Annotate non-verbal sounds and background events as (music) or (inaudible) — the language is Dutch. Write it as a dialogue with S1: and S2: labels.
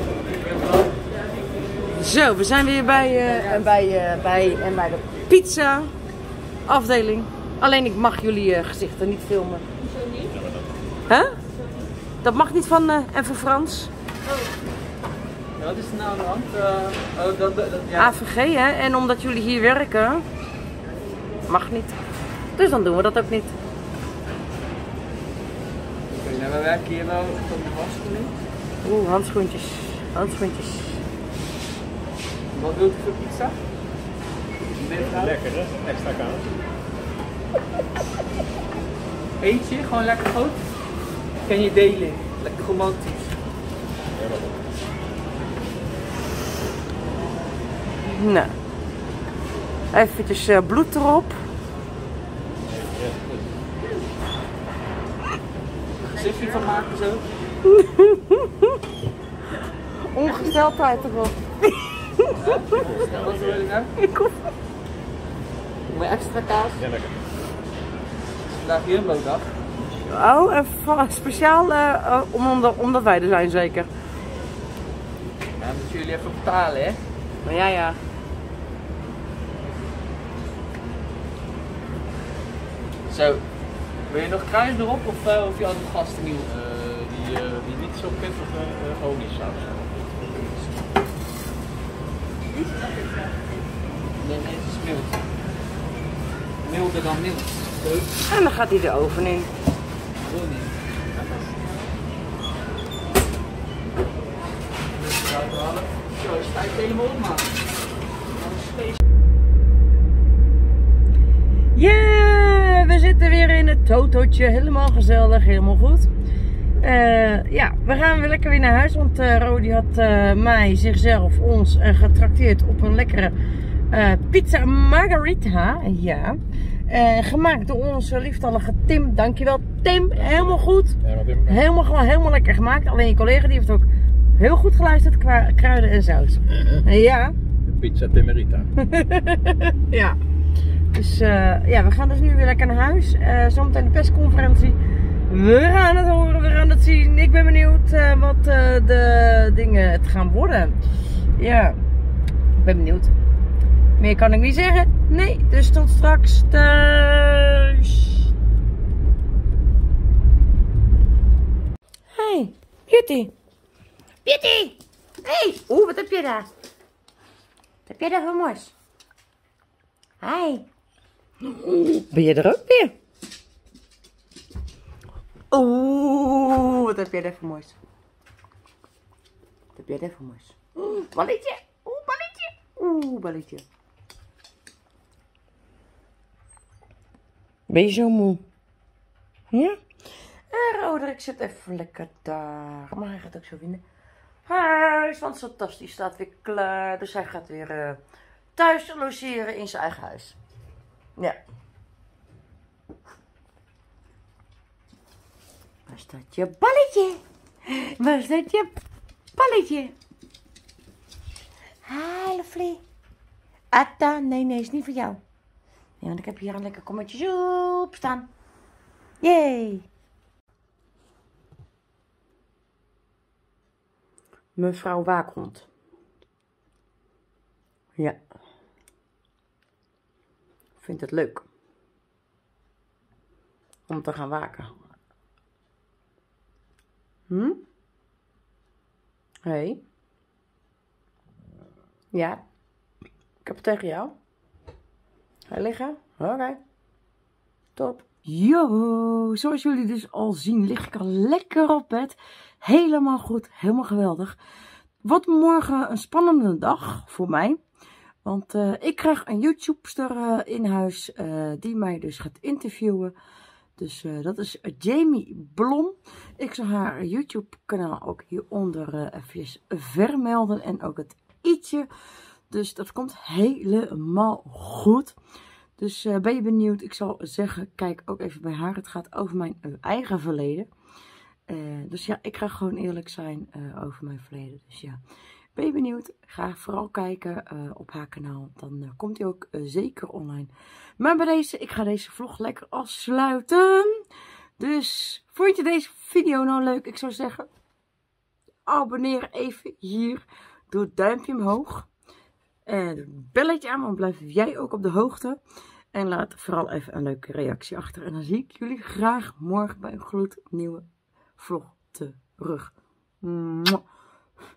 S1: Ik ben Frans.
S2: Zo, we zijn weer bij, uh, en bij, uh, bij, en bij de pizza afdeling. Alleen ik mag jullie uh, gezichten niet filmen.
S3: Zo niet?
S2: Huh? Dat mag niet van uh, en voor Frans.
S1: Ja, wat is er nou aan de hand? Uh, oh, dat, dat, ja.
S2: AVG hè, en omdat jullie hier werken, mag niet. Dus dan doen we dat ook niet.
S1: Nou we werken hier wel op de handschoenen.
S2: Oeh, handschoentjes. Handschoentjes.
S1: Wat wilt u voor pizza?
S4: Lekker hè? Extra kaas.
S1: Eentje, gewoon lekker groot. Kan je delen. Lekker romantisch.
S2: Nou. Eventjes uh, bloed erop.
S1: Gezichtje van maken zo. (laughs)
S2: Ongesteldheid erop.
S1: Wat wil je nou? Moet je extra kaas?
S4: Ja, lekker.
S1: Vandaag Jumbo dag.
S2: Oh, en speciaal uh, omdat, omdat wij er zijn zeker.
S1: Ja, dan moeten jullie even betalen hè.
S2: Maar ja, ja.
S1: Zo. Wil je nog kruis erop of uh, hoef je al de gasten nieuw?
S4: Uh, die, uh, die niet zo pittige uh, oliesaus.
S1: Nee, nee, het is mild. Milder dan mild. Zo.
S2: En dan gaat hij de oven in.
S1: Wil niet. Zo, is tijd helemaal op man.
S2: Ja, we zitten weer in het totootje. Helemaal gezellig, helemaal goed. Uh, ja, we gaan weer lekker weer naar huis. Want uh, Rodi had uh, mij, zichzelf, ons getrakteerd op een lekkere pizza margarita. Ja. gemaakt door onze lieftallige Tim. Dankjewel Tim. Helemaal goed. Helemaal, gewoon helemaal lekker gemaakt. Alleen je collega die heeft ook heel goed geluisterd qua kruiden en saus. (laughs) Ja.
S4: Pizza Temerita. (laughs)
S2: ja. Dus uh, ja, we gaan dus nu weer lekker naar huis. Uh, zometeen de persconferentie. We gaan het horen, we gaan het zien. Ik ben benieuwd uh, wat de dingen het gaan worden. Ja, ik ben benieuwd. Meer kan ik niet zeggen. Nee, dus tot straks thuis. Hey, Beauty. Beauty! Hey! Oeh, wat heb je daar? Wat heb jij daar voor moois? Hi. Ben je er ook weer? Oeh, wat heb jij daar voor moois? Wat heb jij daar voor moois? Oeh, balletje. Oeh, balletje. Oeh, balletje. Ben je zo moe? Ja? En Roderick zit even lekker daar. Maar hij gaat ook zo vinden. Huis, want die staat weer klaar. Dus hij gaat weer uh, thuis logeren in zijn eigen huis. Ja. Waar staat je balletje? Waar staat je balletje? Hallo Vlie. Atta, nee, nee, is niet voor jou. Nee, want ik heb hier een lekker kommetje soep staan. Yay. Mevrouw Waakhond. Ja. Vindt het leuk. Om te gaan waken. Hm? Hey. Ja. Ik heb het tegen jou. Ga liggen? Oké. Top. Yo, zoals jullie dus al zien, lig ik al lekker op bed. Helemaal goed, helemaal geweldig. Wat morgen een spannende dag voor mij. Want uh, ik krijg een YouTubester uh, in huis uh, die mij dus gaat interviewen. Dus dat is Jamie Blom. Ik zal haar YouTube kanaal ook hieronder even vermelden en ook het i'tje. Dus dat komt helemaal goed. Dus ben je benieuwd? Ik zal zeggen, kijk ook even bij haar. Het gaat over mijn eigen verleden. dus ja, ik ga gewoon eerlijk zijn over mijn verleden. Dus ja, ben je benieuwd? Ga vooral kijken uh, op haar kanaal. Dan uh, komt hij ook uh, zeker online. Maar bij deze, ik ga deze vlog lekker afsluiten. Dus, vond je deze video nou leuk? Ik zou zeggen, abonneer even hier. Doe het duimpje omhoog. En belletje aan, want blijf jij ook op de hoogte. En laat vooral even een leuke reactie achter. En dan zie ik jullie graag morgen bij een gloednieuwe vlog terug. Mwah.